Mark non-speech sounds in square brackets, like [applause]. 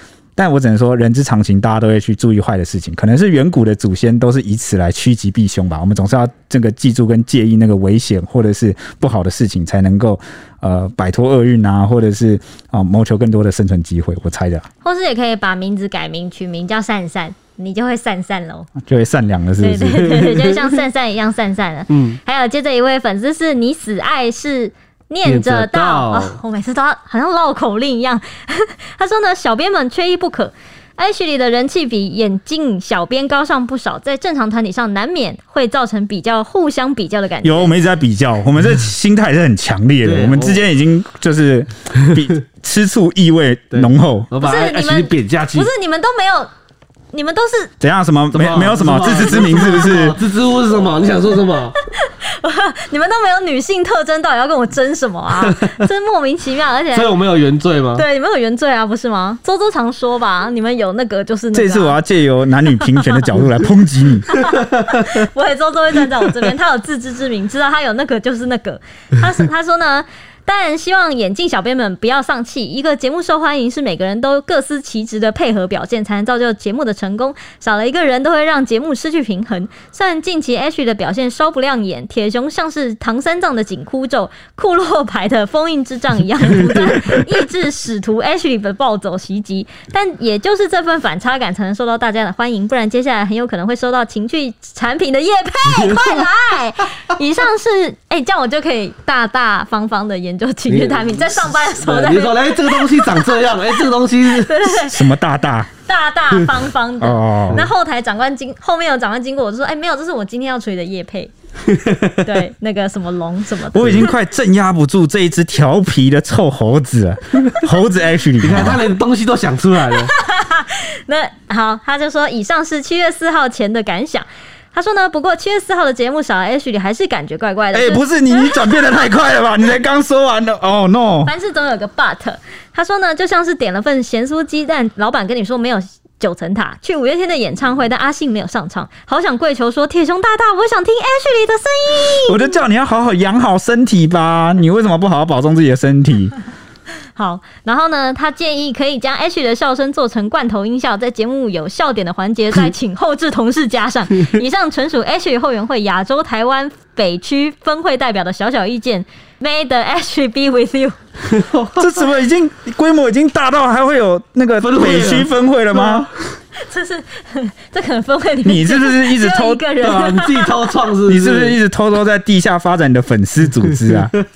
但我只能说，人之常情，大家都会去注意坏的事情，可能是远古的祖先都是以此来趋吉避凶吧。我们总是要这个记住跟介意那个危险或者是不好的事情，才能够呃摆脱厄运啊，或者是啊、谋求更多的生存机会。我猜的啊，或是也可以把名字改名，取名叫善善，你就会善善喽。就会善良了，是不对是？对对对，就像善善一样善善了。嗯，还有接着一位粉丝是你死爱是。念念着着道、道哦，我每次都要好像绕口令一样。他说呢，小编们缺一不可。H 里的人气比眼镜小编高上不少，在正常团体上难免会造成比较互相比较的感觉。有，我们一直在比较，我们这心态是很强烈的，对我们之间已经就是 [laughs] 比吃醋意味浓厚。我把不是你 H D 哎们贬下去不是，你们都没有，你们都是怎样？什么怎没么没有什么什自么知之明，是不是哦？支支吾是什么？你想说什么？你们都没有女性特征，到底要跟我争什么啊？真莫名其妙，而且所以我们有原罪吗？对你们有原罪啊，不是吗？周周常说吧，你们有那个就是那个、啊。这一次我要借由男女平权的角度来抨击你。 [laughs] 我也周周会站在我这边，他有自知之明，知道他有那个就是那个。他是他说呢， [laughs] 但希望眼镜小编们不要丧气。一个节目受欢迎是每个人都各司其职的配合表现，才能造就节目的成功。少了一个人都会让节目失去平衡。虽然近期 H 的表现稍不亮眼，铁熊像是唐三藏的紧箍咒、库洛牌的封印之杖一样，不断抑制使徒 H 的暴走袭击。但也就是这份反差感才能受到大家的欢迎，不然接下来很有可能会收到情趣产品的业配，快来！以上是哎、这样我就可以大大方方的研究情趣产品，在上班的时候在对那你边说，哎，这个东西长这样，哎，这个东西是什么大大大大方方的。哦那后台长官经后面有长官经过，我就说：“哎、没有，这是我今天要处理的业配。”对，那个什么龙什么的，我已经快镇压不住这一只调皮的臭猴子了，猴子 H 里你看他连东西都想出来了，那好，他就说以上是七月四号前的感想。他说呢，不过七月四号的节目少了 H 里还是感觉怪怪的。哎，就是不是你，你转变的太快了吧？你才刚说完的，哦 no！凡事总有个 but。他说呢，就像是点了份咸酥鸡，但老板跟你说没有九层塔，去五月天的演唱会，但阿信没有上场，好想跪求说铁熊大大，我想听 Ashley 的声音。我就叫你要好好养好身体吧，你为什么不好好保重自己的身体？好，然后呢，他建议可以将 H 的笑声做成罐头音效，在节目有笑点的环节再请后置同事加上。以上纯属 H 后援会亚洲台湾北区分会代表的小小意见。May the H be with you。 [laughs] 这怎么已经规模已经大到还会有那个分会了啊北区分会了吗？这是 [laughs] 这可能分会里面 [laughs] 你是不是一只直有偷一？个对人？啊，你自己偷创是？你是不是一？直偷偷在地下发展你的粉丝组织 [laughs] 啊？